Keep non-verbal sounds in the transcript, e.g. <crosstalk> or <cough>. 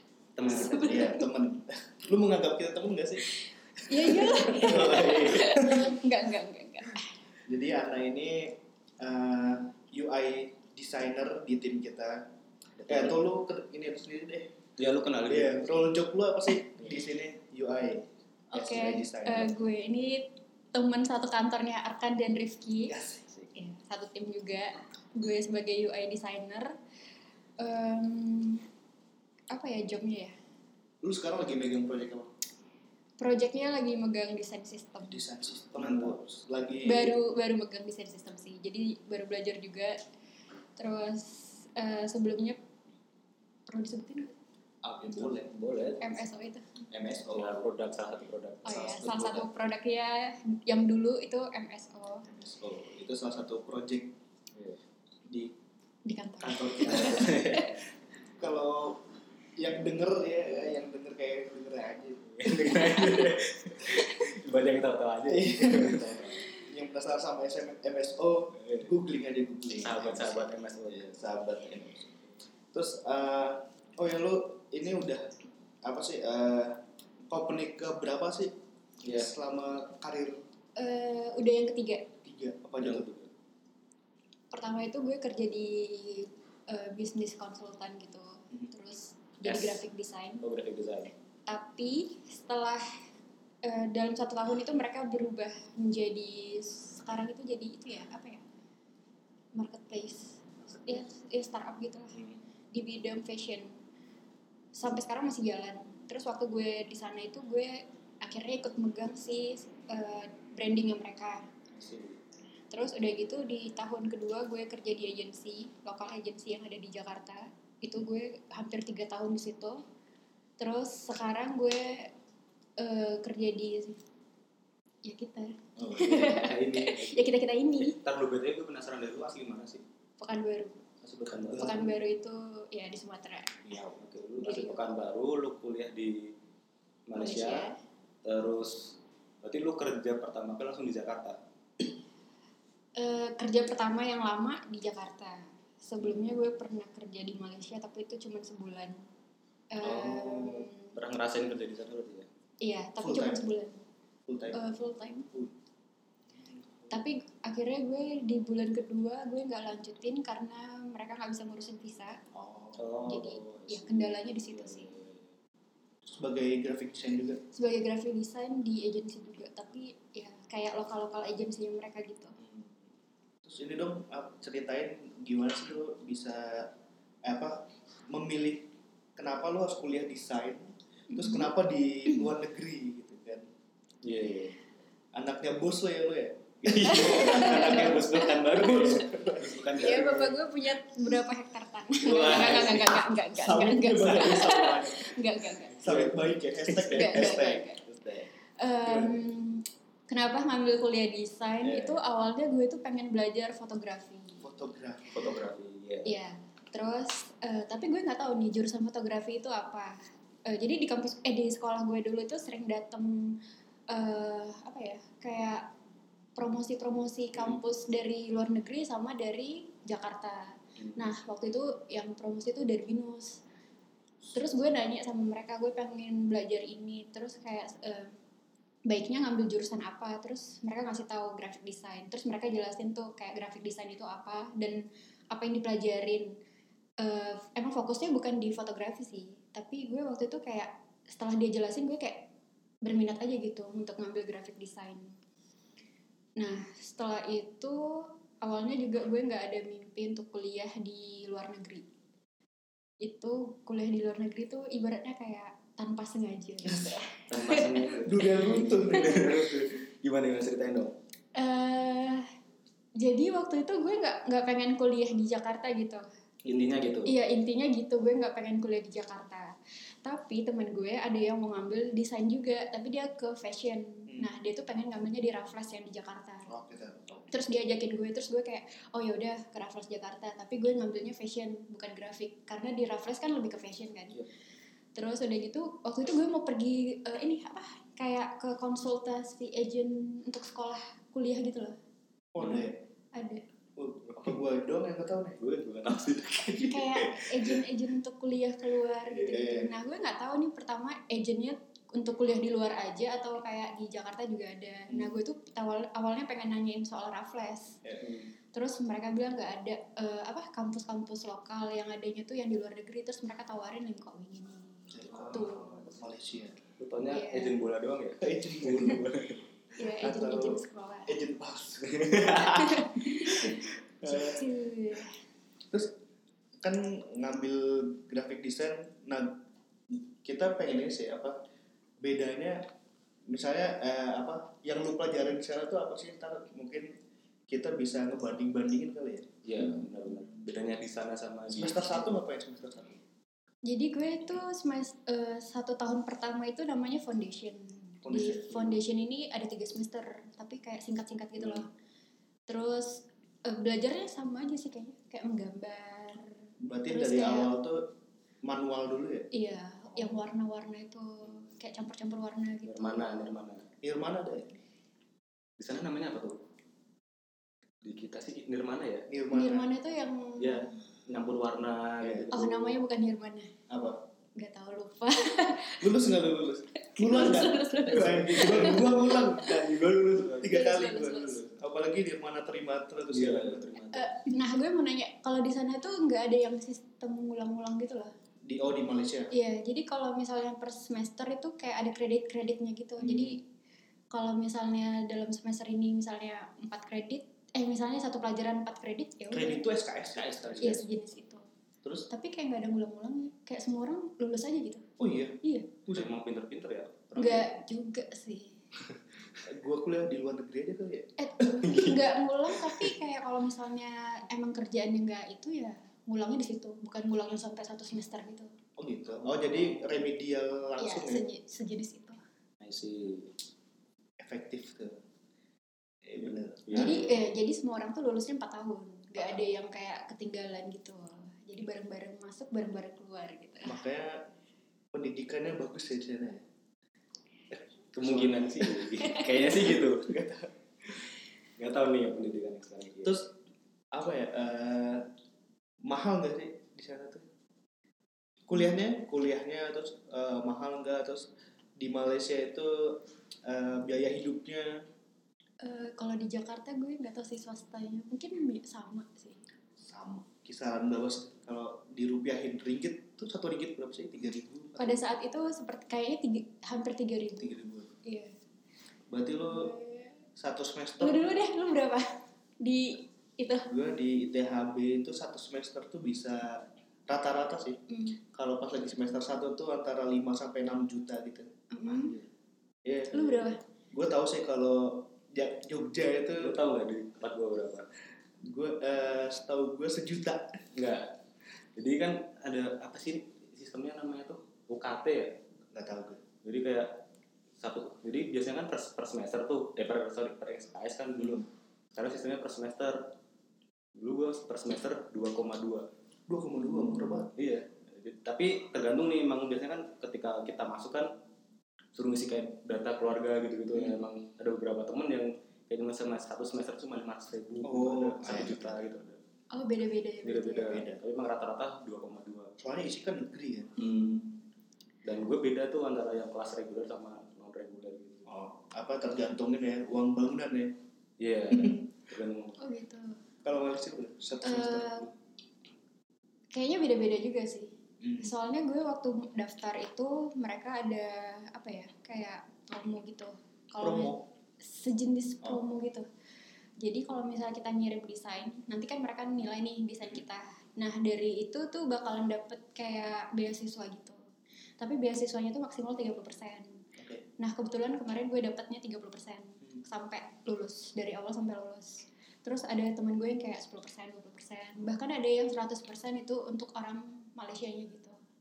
teman iya teman lu menganggap kita teman gak <laughs> sih Iya iyalah. Enggak enggak enggak enggak. jadi Ana ini eh, UI designer di tim kita eh atau lu ke- ini sendiri deh ya lu kenal dia Iya, role job lu apa sih di sini UI? Yes, Oke, UI eh, designer. gue ini temen satu kantornya Arkan dan Rifki. Yes. Ya, satu tim juga. Gue sebagai UI designer. Em, apa ya jobnya ya? Lu sekarang lagi megang proyek apa? Projectnya lagi megang desain sistem. Desain sistem. Mantap. Lagi baru baru megang desain sistem sih jadi baru belajar juga terus eh, sebelumnya perlu disebutin nggak? Ah, ya, boleh boleh MSO itu MSO produk oh, salah satu produk oh ya salah satu produknya yang dulu itu MSO So, Oh, itu salah satu proyek Iya. di di kantor kantor kita. Kalau yang denger ya, yang denger kayak denger aja. banyak yang tahu-tahu aja yang penasaran sama SM, MSO, googling aja googling. sahabat-sahabat MSO ya Iya, sahabat Indonesia. Terus eh, oh ya lu ini udah apa sih eh company ke berapa sih Iya. selama karir Eh, udah yang ketiga tiga apa gitu. aja tuh? pertama itu gue kerja di eh, bisnis konsultan gitu Mhm. terus jadi Yes. graphic design Oh, graphic design tapi setelah eh, dalam satu tahun itu mereka berubah menjadi sekarang itu jadi itu ya apa ya marketplace ya, ya startup gitu lah di bidang fashion sampai sekarang masih jalan terus waktu gue di sana itu gue akhirnya ikut megang si eh, brandingnya mereka terus udah gitu di tahun kedua gue kerja di agensi lokal agensi yang ada di Jakarta itu gue hampir tiga tahun di situ terus sekarang gue eh, kerja di ya kita Oh, iya. ini ya kita kita ini Ntar lu BTW gue penasaran dari lu asli mana sih? Pekanbaru Asli Pekanbaru. Pekanbaru itu ya di Sumatera Iya, oke. Lu asli Pekanbaru, lu kuliah di Malaysia, terus berarti lu kerja pertama kali langsung di Jakarta. Eh, kerja pertama yang lama di Jakarta sebelumnya gue pernah kerja di Malaysia tapi itu cuma sebulan Em, Oh. Pernah ngerasain kerja di sana berarti ya? iya tapi Full cuma time? sebulan Full time. Eh, full time Full. tapi akhirnya gue di bulan kedua gue nggak lanjutin karena mereka nggak bisa ngurusin visa Oh. Oh. Jadi, ya, kendalanya di situ sih. Sebagai graphic design juga. sebagai graphic design di agensi juga tapi ya kayak lokal lokal agensinya mereka gitu Terus ini dong ah, ceritain gimana sih lu bisa eh, apa memilih kenapa lu harus kuliah desain terus kenapa di luar negeri gitu kan Iya, <laughs> iya. anaknya bos lo ya lo <laughs> ya Anaknya bos Pekanbaru. Bos Pekanbaru. Iya bapak gue punya berapa hektar <laughs> tanah Wah. Enggak, enggak, enggak, enggak, enggak, enggak, Sawit enggak, ya, enggak, Bang. Sawit. enggak, enggak, enggak. Sawit baik ya hashtag ya Enggak, enggak, hashtag. enggak. Em, Kenapa ngambil kuliah desain Iya. itu awalnya gue tuh pengen belajar fotografi Fotografi. Fotografi, iya. Iya, terus eh, tapi gue nggak tahu nih jurusan fotografi itu apa. Eh, jadi di kampus eh di sekolah gue dulu itu sering dateng eh apa ya kayak promosi-promosi kampus dari luar negeri sama dari Jakarta. Hmm. Nah waktu itu yang promosi itu dari Binus. Terus gue nanya sama mereka gue pengen belajar ini terus kayak eh, baiknya ngambil jurusan apa terus mereka ngasih tahu graphic design terus mereka jelasin tuh kayak graphic design itu apa dan apa yang dipelajarin Eh, emang fokusnya bukan di fotografi sih tapi gue waktu itu kayak setelah dia jelasin gue kayak berminat aja gitu untuk ngambil graphic design nah setelah itu awalnya juga gue nggak ada mimpi untuk kuliah di luar negeri itu kuliah di luar negeri tuh ibaratnya kayak tanpa sengaja gitu. Tanpa sengaja. Dunia runtun. Nah, Gimana gimana ceritain dong? eh jadi waktu itu gue nggak nggak pengen kuliah di Jakarta gitu. Intinya gitu. Iya intinya gitu gue nggak pengen kuliah di Jakarta. Tapi temen gue ada yang mau ngambil desain juga, tapi dia ke fashion. Hmm. Oh. Nah dia tuh pengen ngambilnya di Raffles yang di Jakarta. Oke, tahu. Terus dia ajakin gue, terus gue kayak oh ya udah ke Raffles Jakarta, tapi gue ngambilnya fashion bukan grafik, karena di Raffles kan lebih ke fashion kan. Iya. Terus udah gitu waktu itu gue mau pergi eh, ini apa kayak ke konsultasi agent untuk sekolah kuliah gitu loh Oh, ada ya? ada apa gue doang yang gak tau nih gue juga nggak tahu sih kayak agent-agent untuk kuliah keluar gitu gitu. Iya. Nah gue nggak tahu nih pertama agentnya untuk kuliah di luar aja atau kayak di Jakarta juga ada. Nah Hmm. gue tuh awal awalnya pengen nanyain soal Raffles. Hmm. Terus mereka bilang nggak ada eh, apa kampus-kampus lokal yang adanya tuh yang di luar negeri. Terus mereka tawarin Lincoln ini. Gitu. Malaysia lu taunya Iya. agent bola doang ya agent bulu Ya Atau- agent-agent sekolah. agent palsu Gitu. terus kan ngambil graphic design nah kita pengen ini sih apa bedanya misalnya eh, apa yang lu pelajarin di sana tuh apa sih ntar mungkin kita bisa ngebanding bandingin kali ya iya benar-benar bedanya di sana sama di semester satu ngapain semester satu Jadi gue itu semes- eh, satu tahun pertama itu namanya foundation. Foundation. Di foundation ini ada tiga semester, tapi kayak singkat-singkat gitu loh. Terus eh, belajarnya sama aja sih kayaknya, kayak menggambar. berarti Terus dari kayak- awal tuh manual dulu ya Iya, yang warna-warna itu kayak campur-campur warna gitu. Nirmana Nirmana Nirmana ada ya? di sana namanya apa tuh di kita sih Nirmana ya Nirmana, Nirmana itu yang ya nyampur warna Iya. gitu Oh namanya bukan Nirmana, apa nggak tahu lupa. lulus nggak lu lulus ulang nggak Lulus, lulus, lulus. Wah, gua gua ulang Dan gua lulus tiga Lulus, kali lulus, gua lulus. lulus apalagi Nirmana terima terus Iya, ya terima kasih. Eh, nah gue mau nanya, kalau di sana tuh nggak ada yang sistem ngulang-ngulang gitu loh? di oh di Malaysia Iya, jadi kalau misalnya per semester itu kayak ada kredit-kreditnya gitu. Jadi kalau misalnya dalam semester ini misalnya 4 kredit, eh misalnya satu pelajaran 4 kredit ya udah. kredit itu SKS SKS, terus. Iya, sejenis itu. terus Tapi kayak nggak ada ngulang-ngulangnya. Kayak semua orang lulus aja gitu. oh iya Iya. Terus emang pinter-pinter ya orang Nggak juga sih. gua kuliah di luar negeri aja kali ya Eh, <laughs> nggak ngulang tapi kayak kalau misalnya emang kerjaannya nggak itu ya ngulangnya di situ, bukan ngulang yang sampai satu semester gitu. oh gitu oh jadi remedial Iya, langsung ya seje- sejenis itu. I see efektif tuh eh bener Ya. Jadi eh, jadi semua orang tuh lulusnya 4 tahun. Gak ada yang kayak ketinggalan gitu. Jadi bareng-bareng masuk, bareng-bareng keluar gitu. makanya pendidikannya bagus ya di sana ya. kemungkinan <laughs> sih kayaknya sih gitu nggak tahu nih pendidikan yang sekarang gitu. terus apa ya eh, mahal nggak sih di sana tuh kuliahnya kuliahnya terus eh, mahal nggak terus di Malaysia itu eh, biaya hidupnya Eh, kalau di Jakarta gue nggak tahu sih swastanya. Mungkin mi- sama sih. sama kisaran berapa sih? kalau dirupiahin ringgit tuh satu ringgit berapa sih tiga ribu Pada saat itu seperti kayaknya tiga, hampir 3000. tiga ribu Iya. berarti lo Lu satu semester dulu deh, lu berapa? Di itu. gue di ITHB itu satu semester tuh bisa rata-rata sih Mm. kalau pas lagi semester satu tuh antara 5 sampai 6 juta gitu Mm. Iya. Lu berapa? gue tahu sih kalau Ja- Jogja lu itu tahu nggak di tempat gua berapa gue setahu gue sejuta nggak jadi kan ada apa sih sistemnya namanya tuh UKT ya nggak tahu gue jadi kayak satu jadi biasanya kan per, per semester tuh eh per sorry per SKS kan Hmm. dulu sekarang sistemnya per semester dulu gua per semester 2,2 dua koma dua murah banget iya Jadi- tapi tergantung nih emang biasanya kan ketika kita masuk kan suruh ngisi kayak data keluarga gitu-gitu ya Hmm. emang ada beberapa temen yang kayak cuma semester satu semester cuma lima ratus ribu Oh, satu iya. juta gitu ada Oh, beda-beda ya. beda-beda Beda. tapi emang rata-rata 2,2 soalnya isi kan negeri ya dan gue beda tuh antara yang kelas reguler sama non reguler gitu oh apa tergantungin ya uang bangunan ya <laughs> iya tergantung Oh gitu. kalau Malaysia udah satu semester Eh, Kayaknya beda-beda juga sih. Hmm. Soalnya gue waktu daftar itu mereka ada apa ya kayak promo gitu. promo sejenis promo gitu. Jadi kalau misalnya kita ngirim desain, nanti kan mereka nilai nih desain kita. Nah dari itu tuh bakalan dapet kayak beasiswa gitu. Tapi beasiswanya tuh maksimal 30%. oke Nah kebetulan kemarin gue dapetnya 30% sampai lulus dari awal sampai lulus. Terus ada teman gue yang kayak 10%, 20%, bahkan ada yang 100% itu untuk orang Malaysianya gitu.